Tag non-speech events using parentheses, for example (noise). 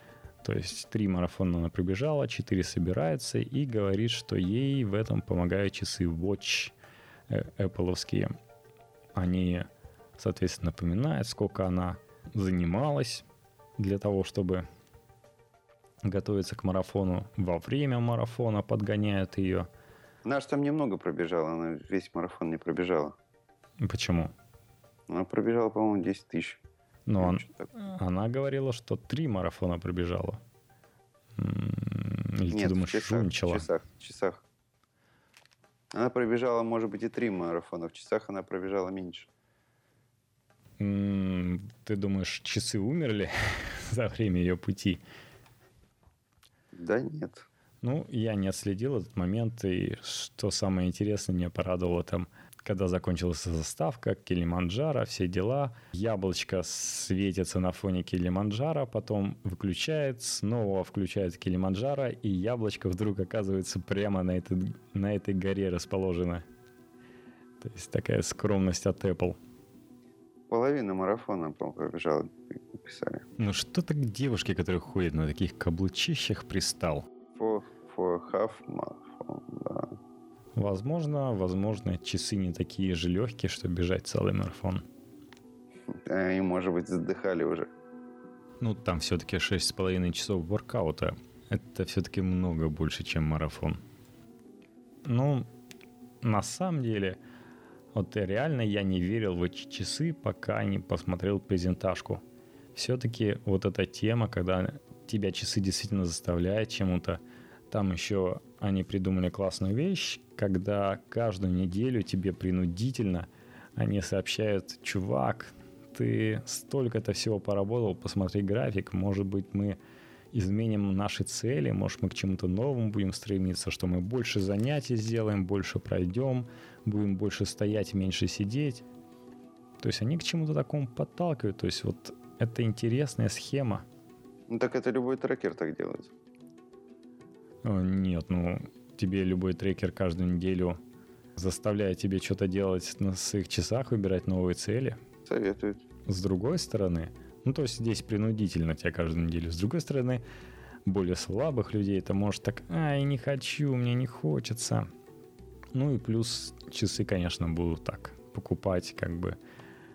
То есть три марафона она пробежала, четыре собирается и говорит, что ей в этом помогают часы Watch э, Они, соответственно, напоминают, сколько она занималась для того, чтобы готовиться к марафону. Во время марафона подгоняют ее. Наш там немного пробежала, она весь марафон не пробежала. Почему? Она пробежала, по-моему, 10 тысяч. Но он, она говорила, что три марафона пробежала. Или Нет, ты думаешь, в часах, шумничала? В часах, в часах. Она пробежала, может быть, и три марафона. В часах она пробежала меньше. Ты думаешь, часы умерли (laughs) за время ее пути? Да нет. Ну, я не отследил этот момент, и что самое интересное, меня порадовало там, когда закончилась заставка, Килиманджаро, все дела. Яблочко светится на фоне Килиманджаро, потом выключает, снова включает Килиманджаро, и яблочко вдруг оказывается прямо на этой, на этой горе расположено. То есть такая скромность от Apple. Половина марафона, по-моему, пробежала, писали. Ну что ты к девушке, которая ходит на таких каблучищах, пристал? For, for half marathon, да. Возможно, возможно, часы не такие же легкие, чтобы бежать целый марафон. Они, может быть, задыхали уже. Ну, там все-таки 6,5 часов воркаута. Это все-таки много больше, чем марафон. Ну, на самом деле, вот реально я не верил в эти часы, пока не посмотрел презентажку. Все-таки вот эта тема, когда тебя часы действительно заставляют чему-то, там еще они придумали классную вещь, когда каждую неделю тебе принудительно они сообщают, чувак, ты столько-то всего поработал, посмотри график, может быть мы изменим наши цели, может мы к чему-то новому будем стремиться, что мы больше занятий сделаем, больше пройдем, будем больше стоять, меньше сидеть. То есть они к чему-то такому подталкивают, то есть вот это интересная схема. Ну так это любой трекер так делает. О, Нет, ну тебе любой трекер каждую неделю заставляет тебе что-то делать на своих часах, выбирать новые цели. Советует. С другой стороны, ну то есть здесь принудительно тебя каждую неделю. С другой стороны, более слабых людей это может так, ай, не хочу, мне не хочется. Ну и плюс часы, конечно, будут так покупать как бы